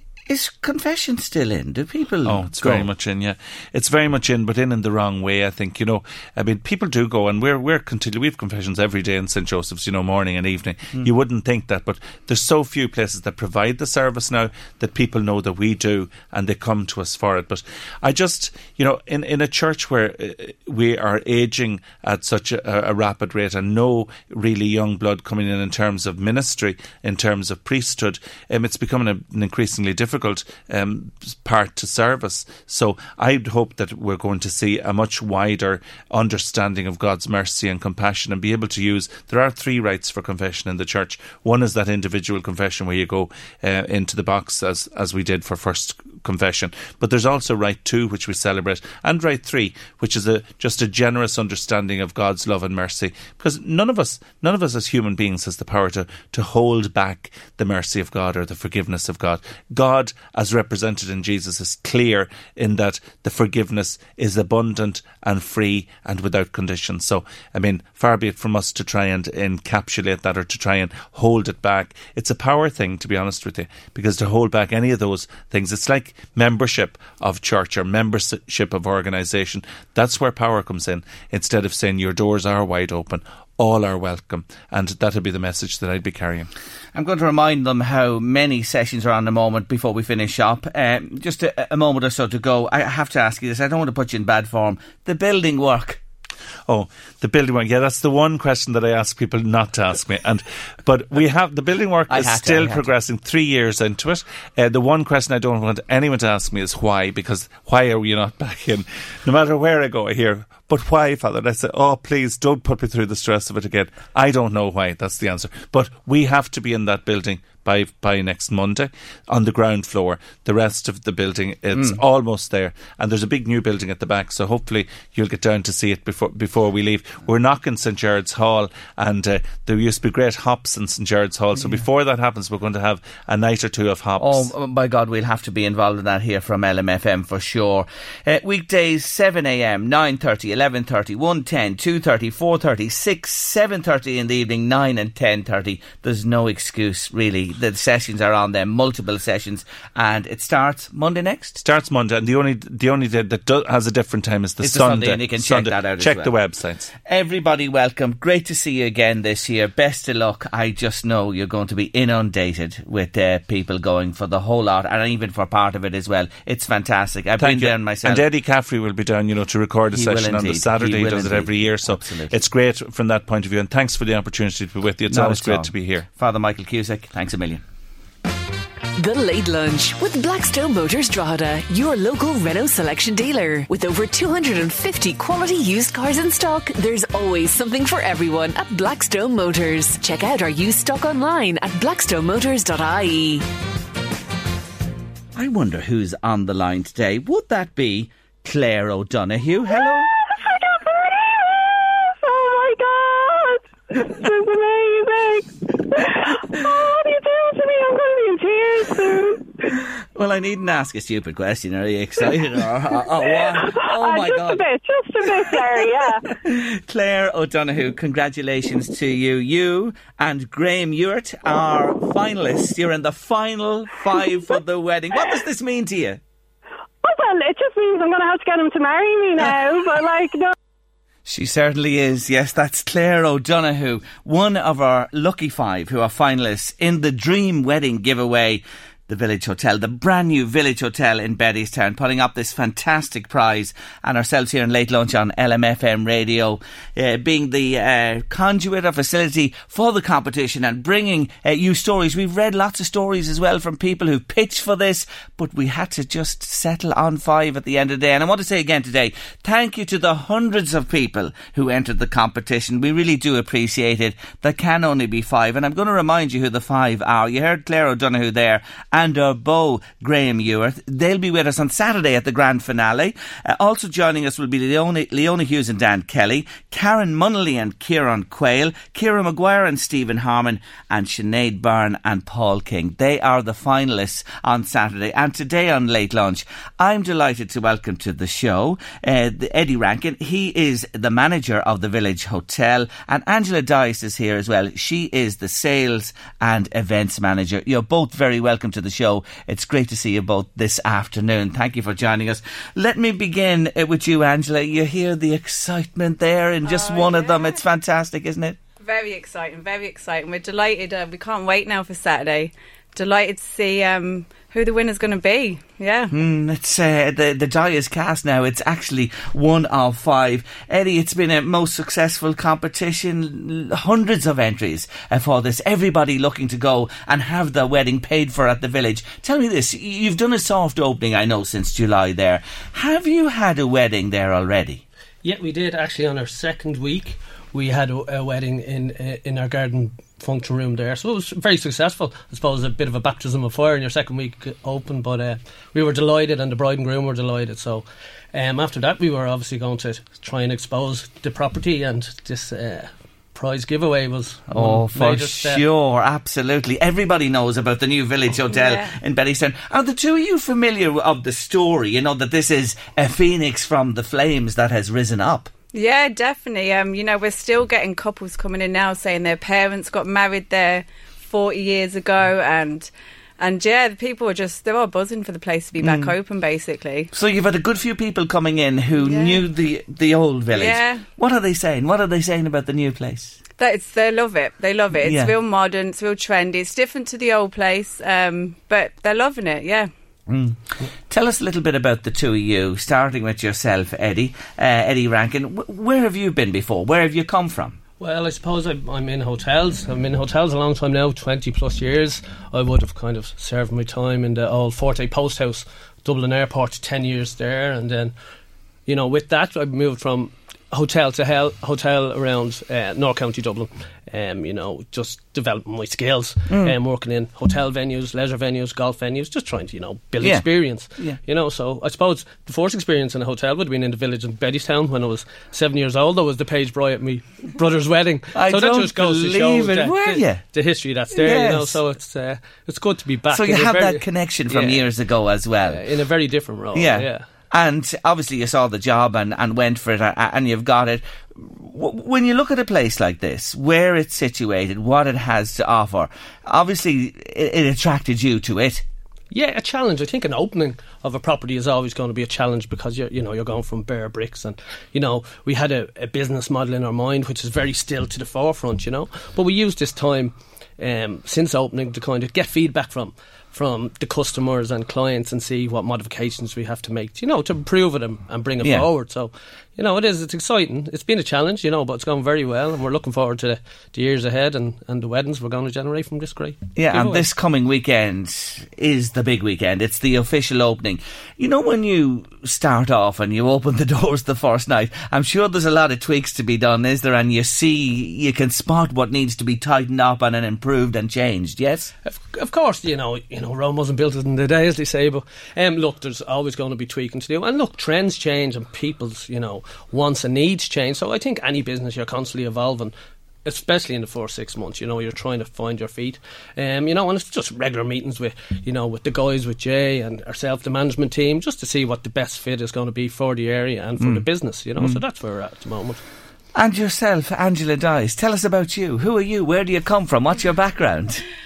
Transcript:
Is confession still in? Do people? Oh, it's go? very much in, yeah. It's very much in, but in in the wrong way. I think you know. I mean, people do go, and we're we're continue. We have confessions every day in St Joseph's, you know, morning and evening. Hmm. You wouldn't think that, but there's so few places that provide the service now that people know that we do, and they come to us for it. But I just, you know, in in a church where uh, we are aging at such a, a rapid rate, and no really young blood coming in in terms of ministry, in terms of priesthood, um, it's becoming a, an increasingly difficult um, part to service. So I'd hope that we're going to see a much wider understanding of God's mercy and compassion and be able to use. There are three rites for confession in the church. One is that individual confession where you go uh, into the box as as we did for first confession, but there's also rite two which we celebrate, and rite three which is a just a generous understanding of God's love and mercy. Because none of us, none of us as human beings has the power to to hold back the mercy of God or the forgiveness of God. God, as represented in Jesus, is clear in that the forgiveness is abundant and free and without conditions. So, I mean, far be it from us to try and encapsulate that or to try and hold it back. It's a power thing, to be honest with you, because to hold back any of those things, it's like membership of church or membership of organisation. That's where power comes in. Instead of saying your doors are wide open, all are welcome. And that'll be the message that I'd be carrying. I'm going to remind them how many sessions are on the moment before we finish up. Um, just a, a moment or so to go. I have to ask you this. I don't want to put you in bad form. The building work. Oh, the building work. Yeah, that's the one question that I ask people not to ask me. And but we have the building work I is had to, I still had to. progressing. Three years into it. Uh, the one question I don't want anyone to ask me is why, because why are we not back in? No matter where I go, I hear, but why, Father? And I say, oh, please don't put me through the stress of it again. I don't know why. That's the answer. But we have to be in that building by by next Monday on the ground floor. The rest of the building it's Hmm. almost there, and there's a big new building at the back. So hopefully you'll get down to see it before before we leave. We're knocking St Gerard's Hall, and uh, there used to be great hops in St Gerard's Hall. So before that happens, we're going to have a night or two of hops. Oh, by God, we'll have to be involved in that here from LMFM for sure. Uh, weekdays, 7am, 9.30, 11.30, 1.10, 2.30, 4.30, 6, 7.30 in the evening, 9 and 10.30. There's no excuse, really. The sessions are on there, multiple sessions, and it starts Monday next. Starts Monday, and the only the only day that do, has a different time is the It's the Sunday. Sunday, and you can check that out as Check the well. websites. Everybody welcome. Great to see you again this year. Best of luck. I just know you're going to be inundated with uh, people going for the whole lot and even for part of it as well. It's fantastic. I've Thank been you. there myself. And Eddie Caffrey will be down, you know, to record a He session on the. Saturday. He He, will does it every year. So Absolutely. it's great from that point of view. And thanks for the opportunity to be with you. It's Not always great all. to be here. Father Michael Cusack, thanks a million. The Late Lunch with Blackstone Motors Drogheda, your local Renault selection dealer. With over 250 quality used cars in stock, there's always something for everyone at Blackstone Motors. Check out our used stock online at blackstonemotors.ie. I wonder who's on the line today. Would that be Claire O'Donoghue? Hello? Is amazing! Oh, what are you doing to me? I'm going to be in tears soon. Well, I needn't ask a stupid question. Are you excited? or, or- or what? Oh Uh, my just a bit, just a bit, Larry, yeah. Claire O'Donoghue, congratulations to you. You and Graham Ewart are finalists. You're in the final five for the wedding. What does this mean to you? Oh, well, it just means I'm going to have to get him to marry me now, but like, no. She certainly is. Yes, that's Claire O'Donoghue, one of our lucky five who are finalists in the Dream Wedding giveaway. The Village Hotel, the brand new Village Hotel in Bettystown, putting up this fantastic prize, and ourselves here in late lunch on LMFM radio, uh, being the uh, conduit or facility for the competition and bringing uh, you stories. We've read lots of stories as well from people who pitched for this, but we had to just settle on five at the end of the day. And I want to say again today, thank you to the hundreds of people who entered the competition. We really do appreciate it. There can only be five, and I'm going to remind you who the five are. You heard Claire O'Donoghue there, and our beau Graham Ewart. They'll be with us on Saturday at the grand finale. Uh, also joining us will be Leona, Leona Hughes and Dan Kelly, Karen Munnelly and Kieran Quayle, Kira Maguire and Stephen Harmon, and Sinead Byrne and Paul King. They are the finalists on Saturday. And today on Late Lunch, I'm delighted to welcome to the show uh, Eddie Rankin. He is the manager of the Village Hotel, and Angela Dice is here as well. She is the sales and events manager. You're both very welcome to the show. It's great to see you both this afternoon. Thank you for joining us. Let me begin uh, with you, Angela. You hear the excitement there in just one of them. It's fantastic, isn't it? Very exciting, very exciting. We're delighted. Uh, we can't wait now for Saturday. Delighted to see um, who the winner's going to be. Yeah. Mm, it's uh, the the die is cast now. It's actually one of five. Eddie, it's been a most successful competition. Hundreds of entries uh, for this. Everybody looking to go and have their wedding paid for at the village. Tell me this: you've done a soft opening, I know, since July. There, have you had a wedding there already? Yeah, we did actually on our second week. We had a, a wedding in uh, in our garden function room there, so it was very successful. I suppose a bit of a baptism of fire in your second week open, but uh, we were delighted, and the bride and groom were delighted. So um, after that, we were obviously going to try and expose the property, and this uh, prize giveaway was Oh, for uh, sure, absolutely. Everybody knows about the new Village Hotel Yeah. in Bettystown. Are the two of you familiar of the story? You know that this is a phoenix from the flames that has risen up. Yeah, definitely. Um, you know, we're still getting couples coming in now saying their parents got married there 40 years ago and and yeah, the people are just they're all buzzing for the place to be back Mm. open basically. So you've had a good few people coming in who Yeah. knew the the old village. Yeah. What are they saying? What are they saying about the new place? That it's, they love it. They love it. It's Yeah. real modern. It's real trendy. It's different to the old place, um, but they're loving it. Yeah. Tell us a little bit about the two of you, starting with yourself, Eddie, uh, Eddie Rankin. Where have you been before? Where have you come from? Well, I suppose I'm, I'm in hotels. I'm in hotels a long time now, 20 plus years. I would have kind of served my time in the old Forte Post House, Dublin Airport, 10 years there. And then, you know, with that, I moved from hotel to hell, hotel around uh, North County Dublin. Um, you know, just developing my skills and um, working in hotel venues, leisure venues, golf venues, just trying to, you know, build Yeah. experience. Yeah. You know, so I suppose the first experience in a hotel would have been in the village in Bettystown when I was seven years old. I was the page boy at my brother's wedding. I so don't that just goes to show the, the, the history that's there. You know, so it's uh, it's good to be back. so you have very- that connection from yeah, years ago as well. uh, in a very different role. yeah. And obviously, you saw the job and, and went for it, and you've got it. When you look at a place like this, where it's situated, what it has to offer, obviously it, it attracted you to it. Yeah, a challenge. I think an opening of a property is always going to be a challenge because you're, you know, you're going from bare bricks, and you know, we had a, a business model in our mind which is very still to the forefront, you know. But we used this time um, since opening to kind of get feedback from from the customers and clients and see what modifications we have to make, you know, to improve it and, and bring it Yeah. forward. So, you know, it is. It's exciting. It's been a challenge, you know, but it's gone very well, and we're looking forward to the, years ahead and, and the weddings we're going to generate from this great. Yeah, and this coming weekend is the big weekend. It's the official opening. You know, when you start off and you open the doors the first night, I'm sure there's a lot of tweaks to be done, is there? And you see, you can spot what needs to be tightened up and improved and changed, yes? Of, of course, you know, you know, Rome wasn't built in the day, as they say. But um, look, there's always going to be tweaking to do, and look, trends change and people's, you know, wants and needs change. So I think any business you're constantly evolving. Especially in the first six months, you know, you're trying to find your feet, um, you know, and it's just regular meetings with, you know, with the guys, with Jay and ourselves, the management team, just to see what the best fit is going to be for the area and for the business, you know. So that's where we're at at the moment. And yourself, Angela Dice, tell us about you. Who are you? Where do you come from? What's your background?